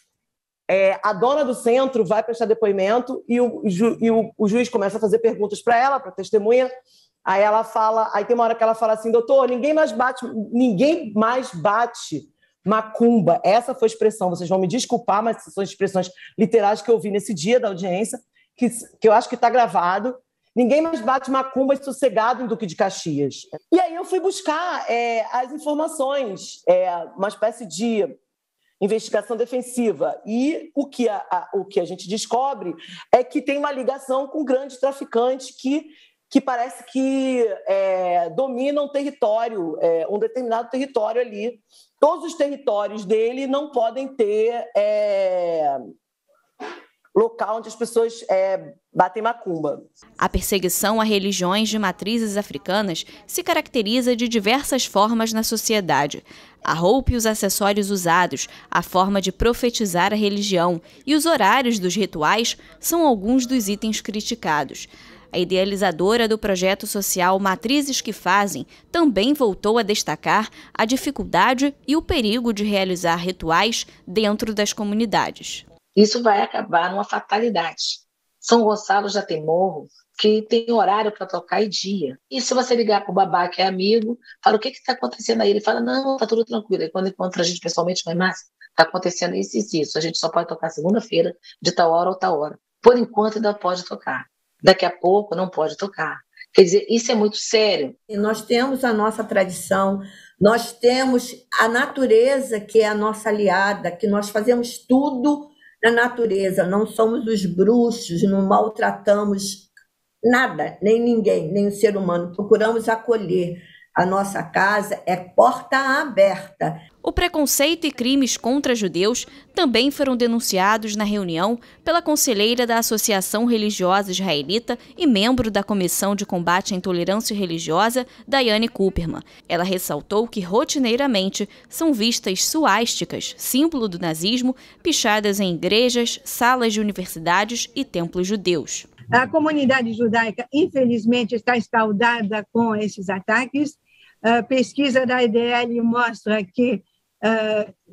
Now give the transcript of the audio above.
é, a dona do centro vai prestar depoimento e o, ju, e o, o juiz começa a fazer perguntas para ela, para a testemunha. Aí ela fala, aí tem uma hora que ela fala assim, doutor, ninguém mais bate, ninguém mais bate macumba. Essa foi a expressão. Vocês vão me desculpar, mas são expressões literais que eu ouvi nesse dia da audiência, que, que eu acho que está gravado. Ninguém mais bate macumba sossegado em Duque de Caxias. E aí eu fui buscar é, as informações, é, uma espécie de investigação defensiva. E o que a, a, o que a gente descobre é que tem uma ligação com grandes traficantes que, que parece que é, dominam território, é, um determinado território ali. Todos os territórios dele não podem ter é, local onde as pessoas é, batem macumba. A perseguição a religiões de matrizes africanas se caracteriza de diversas formas na sociedade. A roupa e os acessórios usados, a forma de profetizar a religião e os horários dos rituais são alguns dos itens criticados. A idealizadora do projeto social Matrizes que Fazem também voltou a destacar a dificuldade e o perigo de realizar rituais dentro das comunidades. Isso vai acabar numa fatalidade. São Gonçalo já tem morro que tem horário para tocar e dia. E se você ligar para o babá que é amigo, fala o que está acontecendo aí, ele fala, não, tá tudo tranquilo. E quando encontra a gente pessoalmente, mas está acontecendo isso e isso. A gente só pode tocar segunda-feira, de tal hora ou tal hora. Por enquanto ainda pode tocar. Daqui a pouco não pode tocar. Quer dizer, isso é muito sério. E nós temos a nossa tradição, nós temos a natureza que é a nossa aliada, que nós fazemos tudo na natureza, não somos os bruxos, não maltratamos nada, nem ninguém, nem o ser humano. Procuramos acolher. A nossa casa é porta aberta. O preconceito e crimes contra judeus também foram denunciados na reunião pela conselheira da Associação Religiosa Israelita e membro da Comissão de Combate à Intolerância Religiosa, Daiane Cooperman. Ela ressaltou que rotineiramente são vistas suásticas, símbolo do nazismo, pichadas em igrejas, salas de universidades e templos judeus. A comunidade judaica, infelizmente, está escaldada com esses ataques a pesquisa da IDL mostra que uh,